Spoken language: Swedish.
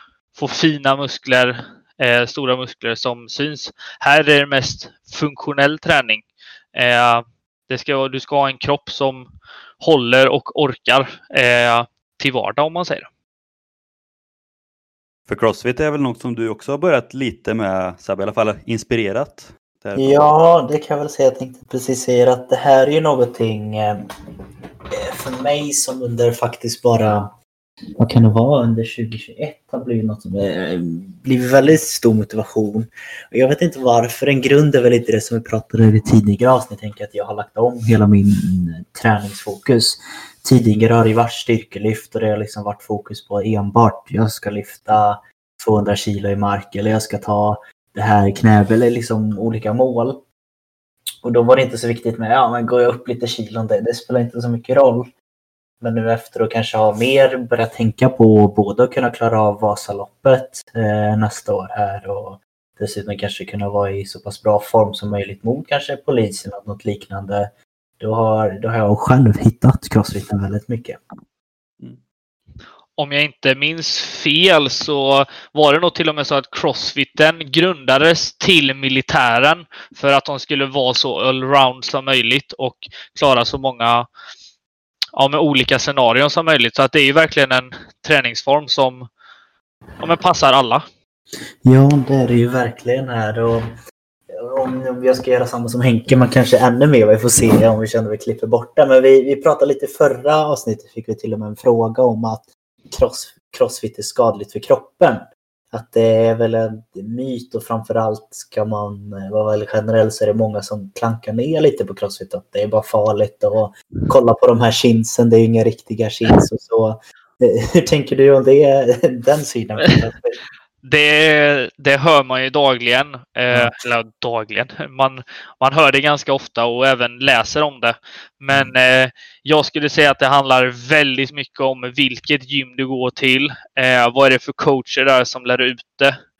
få fina muskler, eh, stora muskler som syns. Här är det mest funktionell träning. Eh, det ska, du ska ha en kropp som håller och orkar eh, till vardag om man säger. För Crossfit är väl något som du också har börjat lite med, Sabbe, i alla fall inspirerat? Ja, det kan jag väl säga. Jag tänkte precis säga att det här är ju någonting eh, för mig som under faktiskt bara vad kan det vara under 2021 har blivit något som eh, är, blivit väldigt stor motivation. jag vet inte varför. En grund är väl inte det som vi pratade om i tidigare avsnitt. Jag tänker att jag har lagt om hela min eh, träningsfokus. Tidigare har det varit styrkelyft och det har liksom varit fokus på enbart jag ska lyfta 200 kilo i mark eller jag ska ta det här knä eller liksom olika mål. Och då var det inte så viktigt med, ja men går jag upp lite kilon, det, det spelar inte så mycket roll. Men nu efter att kanske ha mer börjat tänka på både att kunna klara av Vasaloppet eh, nästa år här och dessutom kanske kunna vara i så pass bra form som möjligt mot kanske polisen eller något liknande. Då har, då har jag själv hittat crossfiten väldigt mycket. Mm. Om jag inte minns fel så var det nog till och med så att crossfiten grundades till militären för att de skulle vara så allround som möjligt och klara så många ja, med olika scenarion som möjligt. Så att det är ju verkligen en träningsform som ja, men passar alla. Ja, det är det ju verkligen här. Och om jag ska göra samma som Henke, man kanske ännu mer. Vi får se om vi känner att vi klipper bort det. Men vi, vi pratade lite förra avsnittet, fick vi till och med en fråga om att cross, crossfit är skadligt för kroppen att det är väl en myt och framförallt ska man vara väldigt generell så är det många som klankar ner lite på crossfit. Att det är bara farligt att kolla på de här chinsen, det är inga riktiga chins och så. Hur tänker du om det, den sidan? Det, det hör man ju dagligen. Eh, eller dagligen. Man, man hör det ganska ofta och även läser om det. Men mm. eh, jag skulle säga att det handlar väldigt mycket om vilket gym du går till. Eh, vad är det för coacher där som lär ut det?